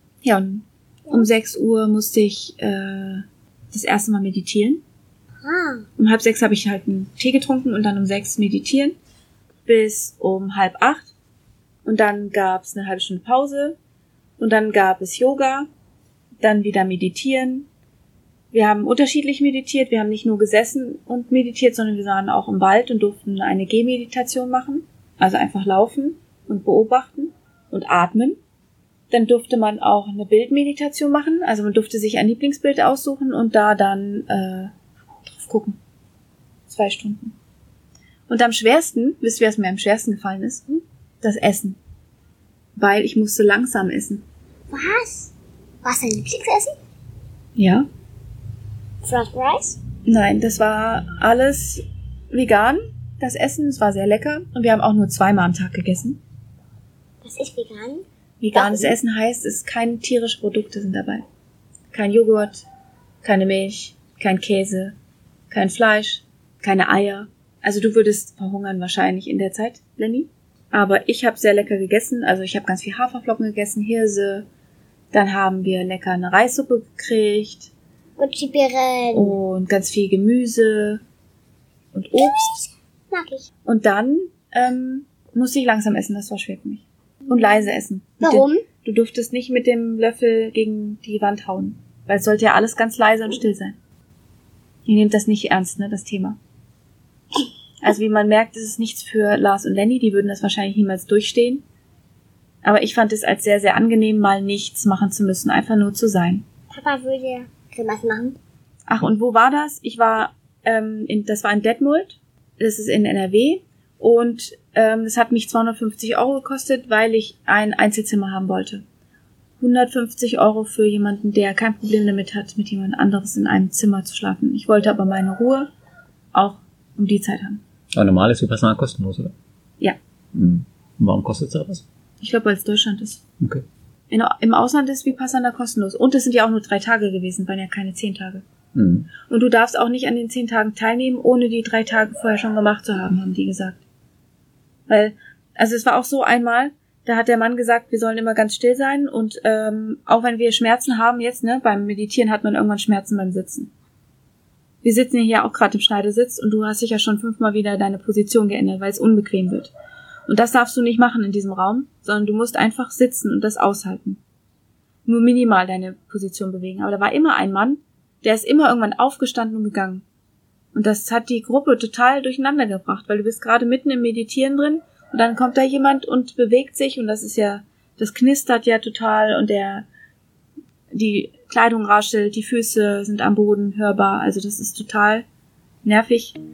Ja, und um 6 Uhr musste ich äh, das erste Mal meditieren. Ah, Um halb sechs habe ich halt einen Tee getrunken und dann um sechs meditieren bis um halb acht. Und dann gab's eine halbe Stunde Pause. Und dann gab es Yoga, dann wieder meditieren. Wir haben unterschiedlich meditiert. Wir haben nicht nur gesessen und meditiert, sondern wir waren auch im Wald und durften eine Gehmeditation machen. Also einfach laufen und beobachten und atmen. Dann durfte man auch eine Bildmeditation machen. Also man durfte sich ein Lieblingsbild aussuchen und da dann äh, drauf gucken. Zwei Stunden. Und am schwersten, wisst ihr, was mir am schwersten gefallen ist? Das Essen. Weil ich musste langsam essen. was? Was dein Lieblingsessen? Ja? Fried Rice? Nein, das war alles vegan. Das Essen, es war sehr lecker. Und wir haben auch nur zweimal am Tag gegessen. Das ist vegan. Veganes Essen heißt, es keine tierischen Produkte sind dabei. Kein Joghurt, keine Milch, kein Käse, kein Fleisch, keine Eier. Also du würdest verhungern wahrscheinlich in der Zeit, Lenny. Aber ich habe sehr lecker gegessen. Also ich habe ganz viel Haferflocken gegessen, Hirse. Dann haben wir lecker eine Reissuppe gekriegt Gucci Birren. und ganz viel Gemüse und Obst. Mag ich. Und dann ähm, musste ich langsam essen. Das war schwer für mich. Und leise essen. Mit den- Warum? Du durftest nicht mit dem Löffel gegen die Wand hauen, weil es sollte ja alles ganz leise und still sein. Ihr nehmt das nicht ernst, ne, das Thema. Also wie man merkt, ist es nichts für Lars und Lenny, die würden das wahrscheinlich niemals durchstehen. Aber ich fand es als sehr, sehr angenehm, mal nichts machen zu müssen, einfach nur zu sein. Papa würde Grimassen machen. Ach, und wo war das? Ich war, ähm, in, das war in Detmold. Das ist in NRW. Und ähm, es hat mich 250 Euro gekostet, weil ich ein Einzelzimmer haben wollte. 150 Euro für jemanden, der kein Problem damit hat, mit jemand anderes in einem Zimmer zu schlafen. Ich wollte aber meine Ruhe auch um die Zeit haben. Aber normal ist Vipassana kostenlos, oder? Ja. Hm. Und warum kostet da was? Ich glaube, weil es Deutschland ist. Okay. In, Im Ausland ist Vipassana kostenlos. Und es sind ja auch nur drei Tage gewesen, waren ja keine zehn Tage. Hm. Und du darfst auch nicht an den zehn Tagen teilnehmen, ohne die drei Tage vorher schon gemacht zu haben, haben die gesagt. Weil, also es war auch so einmal, da hat der Mann gesagt, wir sollen immer ganz still sein und ähm, auch wenn wir Schmerzen haben jetzt, ne, beim Meditieren hat man irgendwann Schmerzen beim Sitzen. Wir sitzen ja hier auch gerade im Schneidersitz und du hast sicher schon fünfmal wieder deine Position geändert, weil es unbequem wird. Und das darfst du nicht machen in diesem Raum, sondern du musst einfach sitzen und das aushalten. Nur minimal deine Position bewegen. Aber da war immer ein Mann, der ist immer irgendwann aufgestanden und gegangen. Und das hat die Gruppe total durcheinander gebracht, weil du bist gerade mitten im Meditieren drin und dann kommt da jemand und bewegt sich und das ist ja, das knistert ja total und der, die Kleidung raschelt, die Füße sind am Boden hörbar, also das ist total nervig